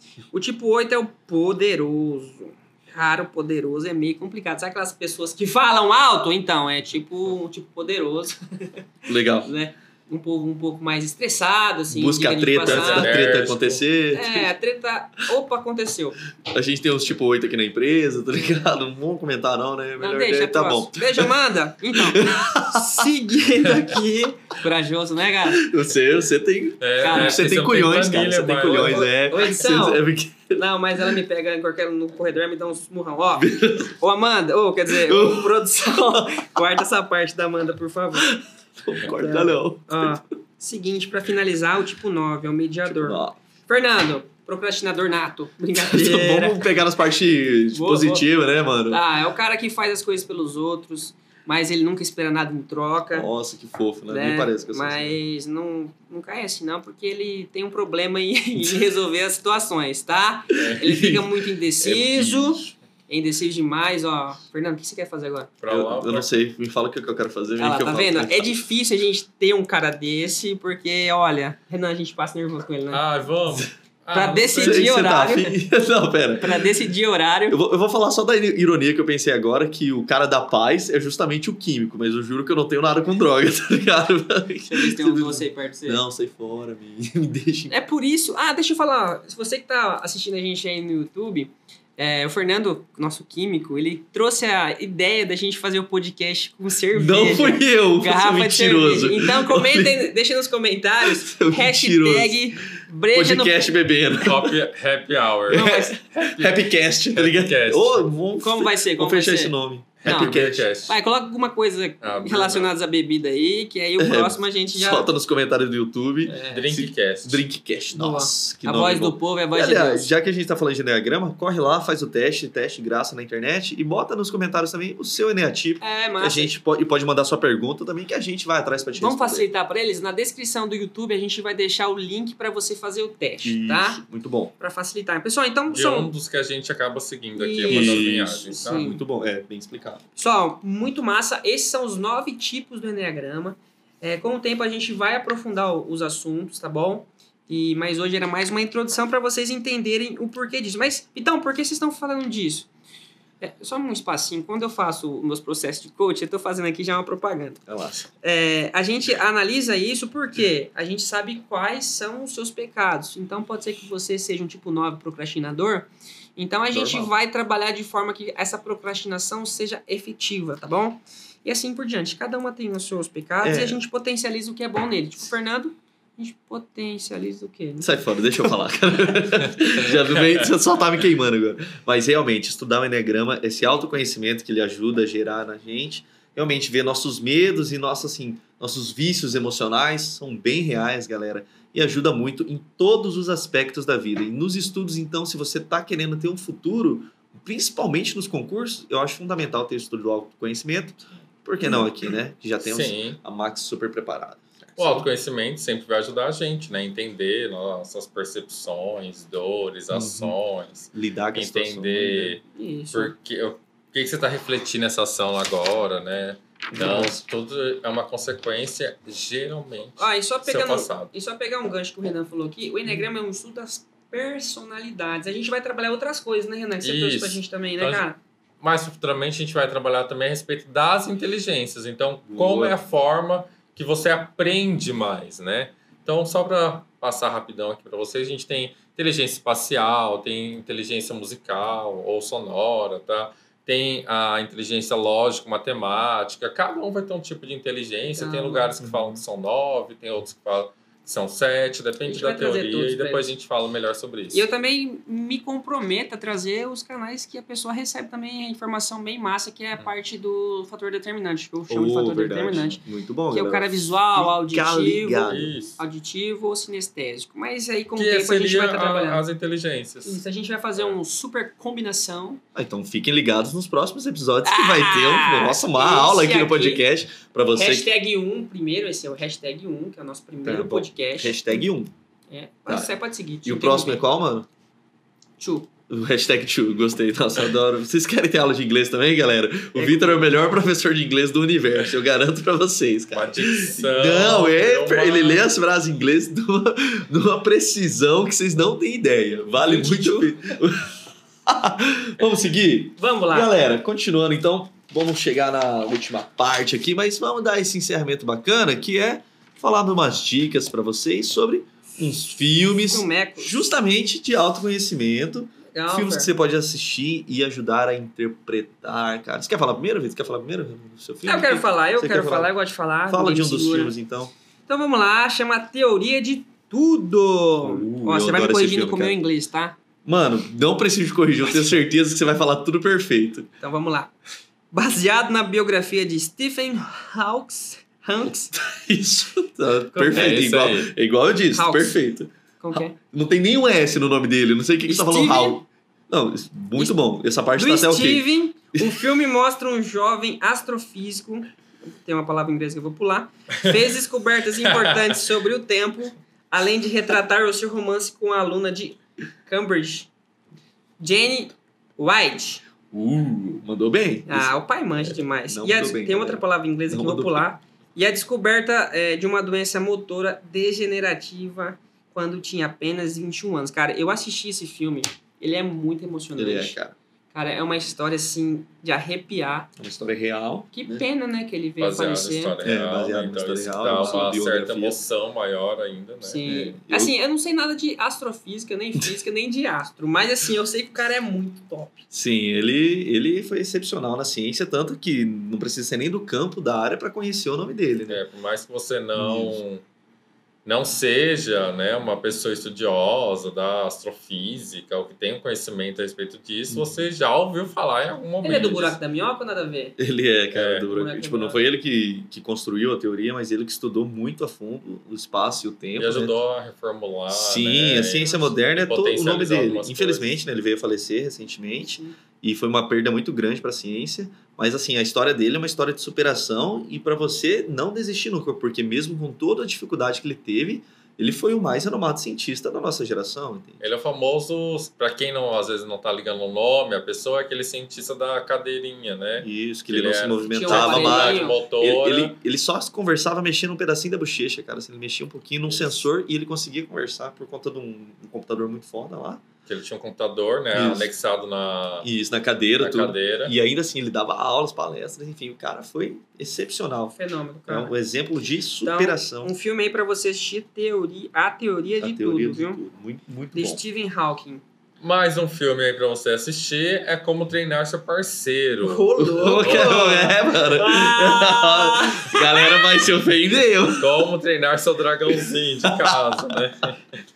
O tipo 8 é o poderoso. Raro, poderoso é meio complicado. Sabe aquelas pessoas que falam alto? Então, é tipo um tipo poderoso, Legal. né? Um povo um pouco mais estressado, assim. Busca a diga-lhe de treta antes da passagem. treta Alérgico. acontecer. É, a treta. Opa, aconteceu. A gente tem uns tipo 8 aqui na empresa, tá ligado? Não vamos comentar, não, né? Não, Melhor deixa, tá próximo. bom. Beijo, Amanda. Então, seguindo aqui. Corajoso, né, cara? Você, você tem. É, Cara, é, você porque tem culhões, cara. planilha, Você tem mas- culhões, Ô, é. ô, Edição. Você- é porque- Não, mas ela me pega, encorca ela no corredor e me dá uns murrão. Ó, ô Amanda, ô, quer dizer, ô, produção, guarda essa parte da Amanda, por favor. Não corta, não. Ó, seguinte, pra finalizar, o tipo 9, é o mediador. Ó, Fernando, procrastinador nato. então Brincadeira. ah, vamos pegar nas partes Boa, positivas, né, mano? ah, é o cara que faz as coisas pelos outros, mas ele nunca espera nada em troca. Nossa, que fofo, né? né? Nem parece que eu sou assim. Mas não, não cai assim, não, porque ele tem um problema em, em resolver as situações, tá? É. Ele fica muito indeciso. É indeciso demais, ó. Fernando, o que você quer fazer agora? Pra né? eu, lá, eu pra não sei, me fala o que que eu quero fazer. vem Ah lá, que eu tá falo. vendo? É difícil a gente ter um cara desse, porque, olha, Renan, a gente passa nervoso com ele, né? Ah, vamos. Ah, Pra não decidir sei. Você, você tá horário. afim? Não, pera. Pra decidir horário. Eu vou, eu vou falar só da ironia que eu pensei agora, que o cara da paz é justamente o químico, mas eu juro que eu não tenho nada com droga, tá ligado? Deixa eu ver se tem um doce aí perto de você. Não, sai fora, me, me deixa em É por isso. Ah, deixa eu falar. Se você que tá assistindo a gente aí no YouTube, é, o Fernando, nosso químico, ele trouxe a ideia da gente fazer o podcast com cerveja. Não fui eu, seu Garrafa de mentiroso. cerveja. Então comentem, deixem nos comentários. Seu mentiroso. Hashtag breja no... Podcast bebendo. Happy, happy hour. Não, mas Happycast, tá ligado? Happycast. Ô, vamos, como vai ser? Como vamos vai fechar ser? esse nome. Não. Happycast. Vai, coloca alguma coisa Ah, relacionada à bebida aí, que aí o próximo a gente já. É, É. Solta nos comentários do YouTube. Drinkcast. Drinkcast. Nossa, que a nome voz bom. do povo é a E, voz de Aliás, Deus. já que a gente tá falando de eneagrama, corre lá, faz o teste, teste graça na internet e bota nos comentários também o seu eneatipo. É, A massa. gente pode, e pode mandar sua pergunta também, que a gente vai atrás pra te Vamos responder. facilitar pra eles? Na descrição do YouTube a gente vai deixar o link pra você fazer o teste, Isso, tá? muito bom. Pra facilitar. Pessoal, então De são. um dos que a gente acaba seguindo aqui, é Isso, uma das linhagens, tá? sim. Muito bom, é, bem explicado. Pessoal, muito massa. Esses são os nove tipos do Enneagrama. É, com o tempo a gente vai aprofundar o- os assuntos, tá bom? E, mas hoje era mais uma introdução pra vocês entenderem o porquê disso. Mas, então, por que vocês estão falando disso? É, só um espacinho. Quando eu faço os meus processos de coach, eu tô fazendo aqui já uma propaganda. Olha lá. É, a gente analisa isso porque a gente sabe quais são os seus pecados. Então pode ser que você seja um tipo 9 procrastinador. Então a gente Normal. vai trabalhar de forma que essa procrastinação seja efetiva, tá bom? E assim por diante. Cada uma tem os seus pecados É. e a gente potencializa o que é bom nele. Tipo, o Fernando, a gente potencializa o quê? né? Sai fora, deixa eu falar, cara. Já do meio, você só tá me queimando agora. Mas realmente, estudar o Enneagrama, esse autoconhecimento que ele ajuda a gerar na gente, realmente ver nossos medos e nossos, assim, nossos vícios emocionais são bem reais, galera. E ajuda muito em todos os aspectos da vida. E nos estudos, então, se você tá querendo ter um futuro, principalmente nos concursos, eu acho fundamental ter o estudo do autoconhecimento. Por que não aqui, né? Que já temos Sim. a Max super preparada. O autoconhecimento sempre vai ajudar a gente, né? Entender nossas percepções, dores, Uhum. ações. Lidar com a situação. né? Entender Isso. por que, o que que você está refletindo essa ação agora, né? Uhum. Então, tudo é uma consequência, geralmente, Ah, e só do seu pegando passado. E só pegar um gancho que o Renan falou aqui, o Enneagrama é um estudo das personalidades. A gente vai trabalhar outras coisas, né, Renan? Que você trouxe pra Isso. gente também, né, Então, cara? Mas, futuramente, a gente vai trabalhar também a respeito das inteligências. Então, Boa. como é a forma que você aprende mais, né? Então, só para passar rapidão aqui para vocês, a gente tem inteligência espacial, tem inteligência musical ou sonora, tá? tem a inteligência lógica, matemática, cada um vai ter um tipo de inteligência. Tem Ah. lugares que falam que são nove, tem outros que falam que são sete, depende gente da vai trazer teoria, todos e pra depois a eles. gente fala melhor sobre isso. E eu também me comprometo a trazer os canais que a pessoa recebe também a informação bem massa, que é a parte do fator determinante, que eu chamo de fator determinante. Muito bom, Que é o cara galera. visual, Fica auditivo, ligado. Isso. auditivo ou sinestésico. Mas aí com o Que tempo a gente seria vai estar a- trabalhando. as inteligências. Isso, a gente vai É. fazer um super combinação. Ah, Então fiquem ligados nos próximos episódios que vai ter um, Ah, nossa, uma esse aula aqui no aqui. podcast pra você. que- hashtag 1 primeiro, esse é o hashtag 1, que é o nosso primeiro Tá bom. podcast. Hashtag 1. É, Tá. mas você pode seguir. E o próximo é um. qual, mano? Tchu. O hashtag too, gostei, nossa, adoro. Vocês querem ter aula de inglês também, galera? O É. Vitor é o melhor professor de inglês do universo, eu garanto pra vocês, Uma cara. dicção. Não, é, Então, uma- ele lê as frases em inglês numa, numa precisão que vocês não têm ideia. Vale muito a pena. Vamos seguir? Vamos lá. Galera, continuando então, vamos chegar na última parte aqui, mas vamos dar esse encerramento bacana que é falar umas dicas pra vocês sobre uns filmes Filmeco. justamente de autoconhecimento, Legal, filmes que cara. é você pode assistir e ajudar a interpretar, cara. Você quer falar primeiro, Vitor? Quer falar primeiro do seu filme? Eu quero falar, eu Você quero quer falar, falar? eu gosto de falar. Fala ninguém de me um dos segura. filmes então. Então vamos lá, chama Teoria de Tudo. Uh, Ó, eu você adoro vai me esse corrigindo filme, com o meu cara. inglês, tá? Mano, não preciso te corrigir, eu tenho certeza que você vai falar tudo perfeito. Então vamos lá. Baseado na biografia de Stephen Hawks, Hanks, Isso, tá É perfeito, isso igual, aí. igual eu disse, House. perfeito. como que é? Não tem nenhum S no nome dele, não sei o que, que você tá falando. Steven- Hal. Não, isso- muito bom. Essa parte tá Do até ok. Steven, o filme mostra um jovem astrofísico, tem uma palavra em inglês que eu vou pular, fez descobertas importantes sobre o tempo, além de retratar o seu romance com a aluna de Cambridge, Jane White. Uh, mandou bem. Ah, o pai manja demais. É. Não E a, mandou bem, tem outra galera. palavra em inglês Não que eu vou mandou pular. E a descoberta é, de uma doença motora degenerativa quando tinha apenas 21 anos. Cara, eu assisti esse filme, ele é muito Esse- emocionante. ele é, cara. Cara, é uma história assim de arrepiar. É uma história real. Que né? pena, né, que ele veio Baseado na falecer. história É, real, baseado né? na então história isso real, dá não são uma certa biografia. emoção maior ainda, né? Sim. É, eu- Assim, eu não sei nada de astrofísica, nem física, nem de astro, mas assim, eu sei que o cara é muito top. Sim, ele, ele foi excepcional na ciência, tanto que não precisa ser nem do campo da área pra conhecer o nome dele, né? É, por mais que você não não seja né, uma pessoa estudiosa da astrofísica ou que tenha um conhecimento a respeito disso, Hum. você já ouviu falar em algum momento. Ele é do buraco da minhoca ou nada a ver? Ele é, cara, É. do Buraco Tipo, não negro. foi ele que, que construiu a teoria, mas ele que estudou muito a fundo o espaço e o tempo. E né? ajudou a reformular. Sim, né? a ciência moderna é todo o nome potencializar dele. algumas Infelizmente, coisas. né, ele veio a falecer recentemente Sim. e foi uma perda muito grande para a ciência. Mas assim, a história dele é uma história de superação e para você não desistir nunca, porque mesmo com toda a dificuldade que ele teve, ele foi o mais renomado cientista da nossa geração. entende? Ele é o famoso, para quem não às vezes não tá ligando o nome, a pessoa é aquele cientista da cadeirinha, né? Isso, que ele, Ele não é- se Tinha um movimentava aparelho. mais. de Ele, motora. ele, ele só conversava mexendo um pedacinho da bochecha, cara. Assim, ele mexia um pouquinho num Isso. sensor e ele conseguia conversar por conta de um, um computador muito foda lá. Que ele tinha um computador, né? Isso. Anexado na, E isso na cadeira, na tudo. cadeira. E ainda assim, ele dava aulas, palestras, enfim, o cara foi excepcional. Fenômeno, É cara. um exemplo de Então, superação. um filme aí pra você assistir teoria, a teoria de a teoria tudo, do viu? tudo. Muito, muito De bom. Stephen Hawking. Mais um filme aí pra você assistir é Como Treinar Seu Parceiro. Ô, cara, é, mano. Ah! Galera vai se ofender. Como Treinar Seu Dragãozinho de Casa, né?